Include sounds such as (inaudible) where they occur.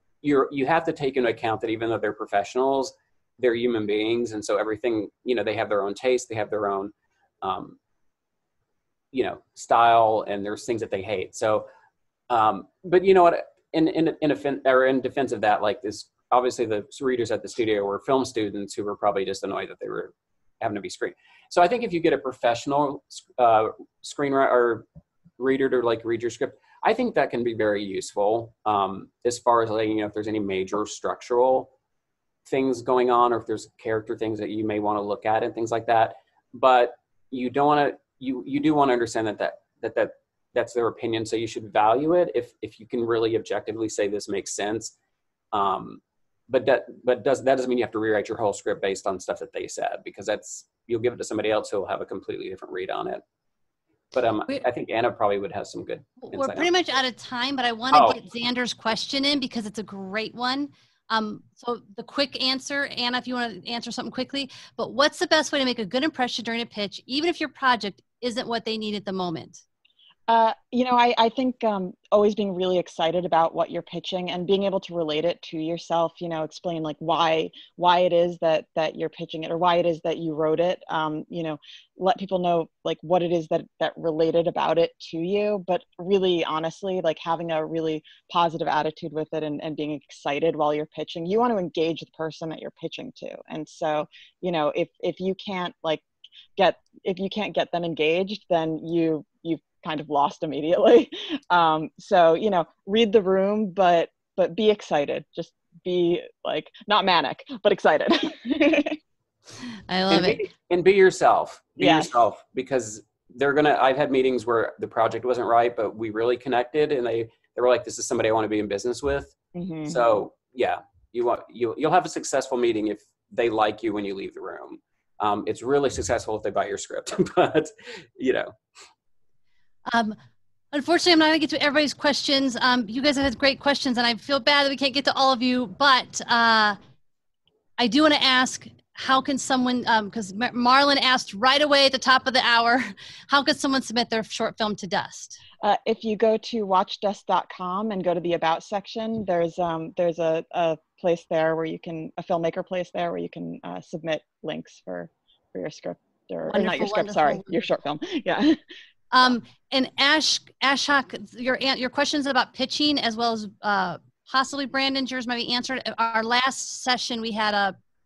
you're you have to take into account that even though they're professionals, they're human beings, and so everything you know they have their own taste, they have their own um, you know style, and there's things that they hate. So, um, but you know what? In in in, a, or in defense of that, like this, obviously the readers at the studio were film students who were probably just annoyed that they were having to be screened. So I think if you get a professional uh, screenwriter or reader to like read your script, I think that can be very useful um, as far as like you know if there's any major structural things going on or if there's character things that you may want to look at and things like that. But you don't want to you you do want to understand that that that that that's their opinion, so you should value it if if you can really objectively say this makes sense. Um, but that but does that doesn't mean you have to rewrite your whole script based on stuff that they said because that's you'll give it to somebody else who will have a completely different read on it. But um, we, I think Anna probably would have some good. We're pretty much out of time, but I want to oh. get Xander's question in because it's a great one. Um, so the quick answer, Anna, if you want to answer something quickly, but what's the best way to make a good impression during a pitch, even if your project isn't what they need at the moment? Uh, you know, I, I think um, always being really excited about what you're pitching and being able to relate it to yourself. You know, explain like why why it is that that you're pitching it or why it is that you wrote it. Um, you know, let people know like what it is that that related about it to you. But really, honestly, like having a really positive attitude with it and, and being excited while you're pitching. You want to engage the person that you're pitching to. And so, you know, if if you can't like get if you can't get them engaged, then you you've kind of lost immediately. (laughs) Um, so you know, read the room, but but be excited. Just be like not manic, but excited. (laughs) I love and it. Be, and be yourself. Be yes. yourself because they're gonna. I've had meetings where the project wasn't right, but we really connected, and they they were like, "This is somebody I want to be in business with." Mm-hmm. So yeah, you want you you'll have a successful meeting if they like you when you leave the room. Um, it's really successful if they buy your script, (laughs) but you know. Um, unfortunately, I'm not going to get to everybody's questions. Um, you guys have had great questions, and I feel bad that we can't get to all of you. But uh, I do want to ask how can someone because um, marlon asked right away at the top of the hour (laughs) how could someone submit their short film to dust? Uh, if you go to watchdust.com and go to the about section there's um, there's a, a place there where you can a filmmaker place there where you can uh, submit links for for your script or, or not your script sorry your short film (laughs) yeah. Um, and Ash, Ashok, your your questions about pitching as well as uh, possibly Brandon's yours might be answered. Our last session we had a